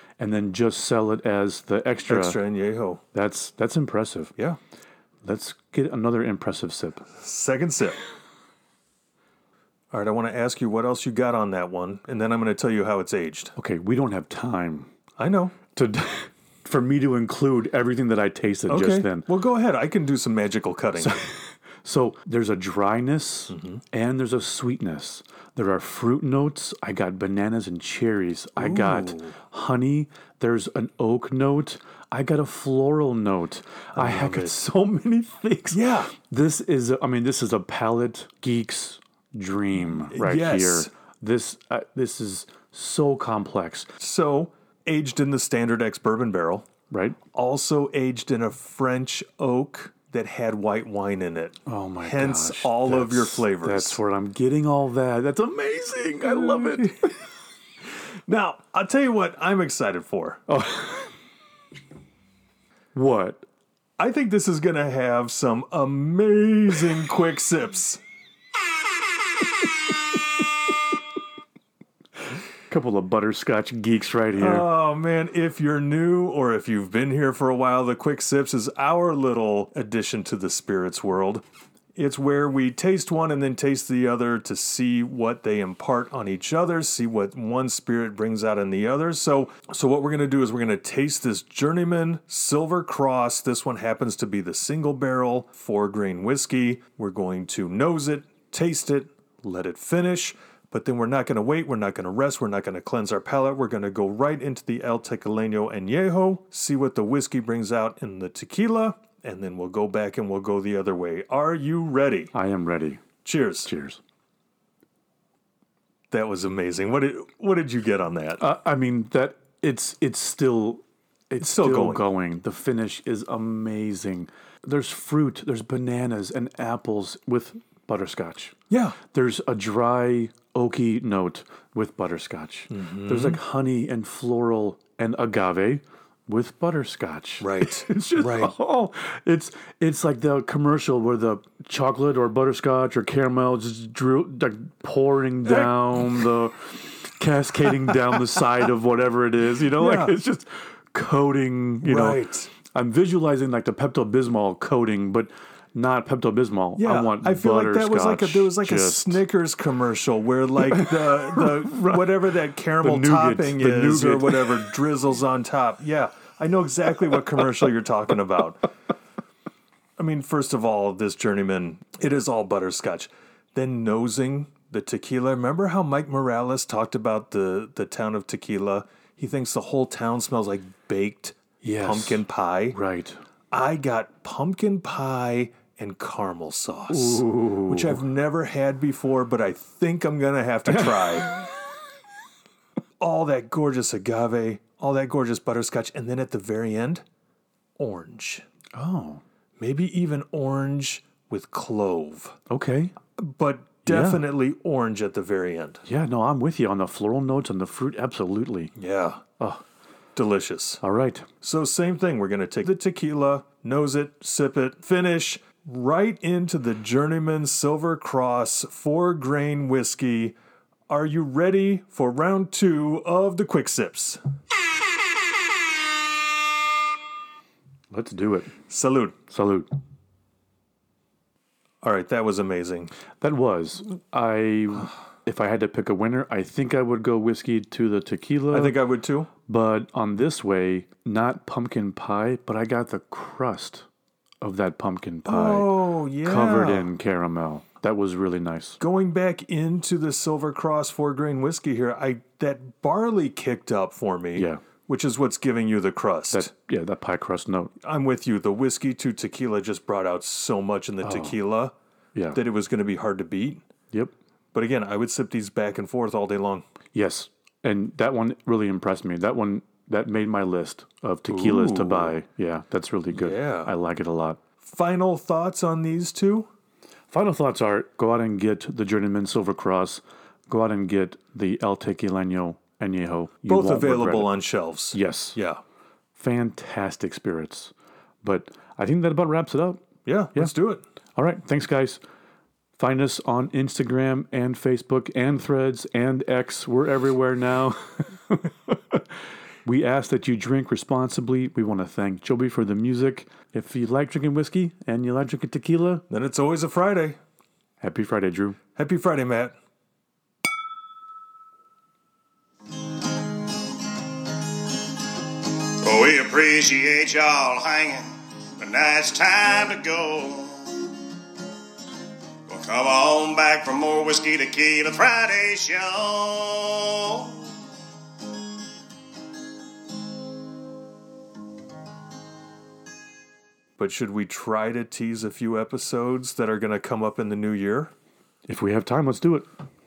and then just sell it as the extra. Extra añejo. That's that's impressive. Yeah. Let's get another impressive sip. Second sip. All right, I want to ask you what else you got on that one, and then I'm going to tell you how it's aged. Okay, we don't have time I know. to for me to include everything that I tasted Okay. just then. Well, go ahead. I can do some magical cutting. So there's a dryness Mm-hmm. and there's a sweetness. There are fruit notes. I got bananas and cherries. I got honey. There's an oak note. I got a floral note. I, had got so many things. Yeah. This is, I mean, this is a palate geek's dream right Yes. here. This uh, this is so complex, so, aged in the standard X bourbon barrel, right? also aged in a French oak that had white wine in it. Oh my Hence gosh. all of your That's- flavors. That's where I'm getting all that. That's amazing. I love it. now, I'll tell you what I'm excited for. Oh. what? I think this is going to have some amazing quick sips. couple of butterscotch geeks right here. Oh man, if you're new or if you've been here for a while, the Quick Sips is our little addition to the spirits world. It's where we taste one and then taste the other to see what they impart on each other, see what one spirit brings out in the other. So, so what we're going to do is we're going to taste this Journeyman Silver Cross. This one happens to be the single barrel four grain whiskey. We're going to nose it, taste it, let it finish. But then we're not going to wait. We're not going to rest. We're not going to cleanse our palate. We're going to go right into the El Tequileño Añejo, see what the whiskey brings out in the tequila, and then we'll go back and we'll go the other way. Are you ready? I am ready. Cheers. Cheers. That was amazing. What did what did you get on that? Uh, I mean that it's it's still it's, still still, going. going. The finish is amazing. There's fruit. There's bananas and apples with butterscotch. yeah. There's a dry oaky note with butterscotch. Mm-hmm. There's like honey and floral and agave with butterscotch. Right. It's just Right. all it's it's like the commercial where the chocolate or butterscotch or caramel is just drew like pouring down the cascading down the side of whatever it is, you know, like Yeah. it's just coating, you know. Right. I'm visualizing like the Pepto Bismol coating, but not Pepto Bismol. Yeah, I want feel like that was like a, butterscotch, there was like a just Snickers commercial where like the the whatever that caramel nougat, topping the is or nougat. whatever drizzles on top. Yeah, I know exactly what commercial you're talking about. I mean, first of all, this journeyman, it is all butterscotch. Then nosing the tequila. Remember how Mike Morales talked about the the town of Tequila? He thinks the whole town smells like baked Yes. pumpkin pie. right. I got pumpkin pie and caramel sauce, which I've never had before, but I think I'm going to have to try. all that gorgeous agave, all that gorgeous butterscotch, and then at the very end, orange. Oh, Maybe even orange with clove, okay. but definitely orange at the very end. Yeah, no, I'm with you on the floral notes and the fruit. Absolutely. Yeah. Oh, delicious. All right. So, same thing. We're going to take the tequila, nose it, sip it, finish right into the Journeyman Silver Cross four grain whiskey. Are you ready for round two of the quick sips? Let's do it. Salud. Salute. All right, that was amazing. That was. I, if I had to pick a winner, I think I would go whiskey to the tequila. I think I would too. but on this way, not pumpkin pie, but I got the crust of that pumpkin pie Oh, yeah. covered in caramel. That was really nice. Going back into the Silver Cross four grain whiskey here, I that barley kicked up for me. Yeah. Which is what's giving you the crust. That yeah, that pie crust note. I'm with you. The whiskey to tequila just brought out so much in the tequila Yeah. that it was going to be hard to beat. Yep. But again, I would sip these back and forth all day long. Yes. And that one really impressed me. That one that made my list of tequilas to Ooh. buy. Yeah, that's really good. Yeah. I like it a lot. Final thoughts on these two? Final thoughts are go out and get the Journeyman Silver Cross. Go out and get the El Tequileño Añejo. You Both won't regret available it. on shelves. Yes. Yeah. Fantastic spirits. But I think that about wraps it up. Yeah. Let's do it. All right. Thanks, guys. Find us on Instagram and Facebook and Threads and X. We're everywhere now. we ask that you drink responsibly. We want to thank Joby for the music. If you like drinking whiskey and you like drinking tequila, Then it's always a Friday. happy Friday, Drew. Happy Friday, Matt. Well, Oh, we appreciate y'all hanging, but now it's time to go. Well, come on back for more Whiskey Tequila Friday show. But should we try to tease a few episodes that are going to come up in the new year? If we have time, let's do it.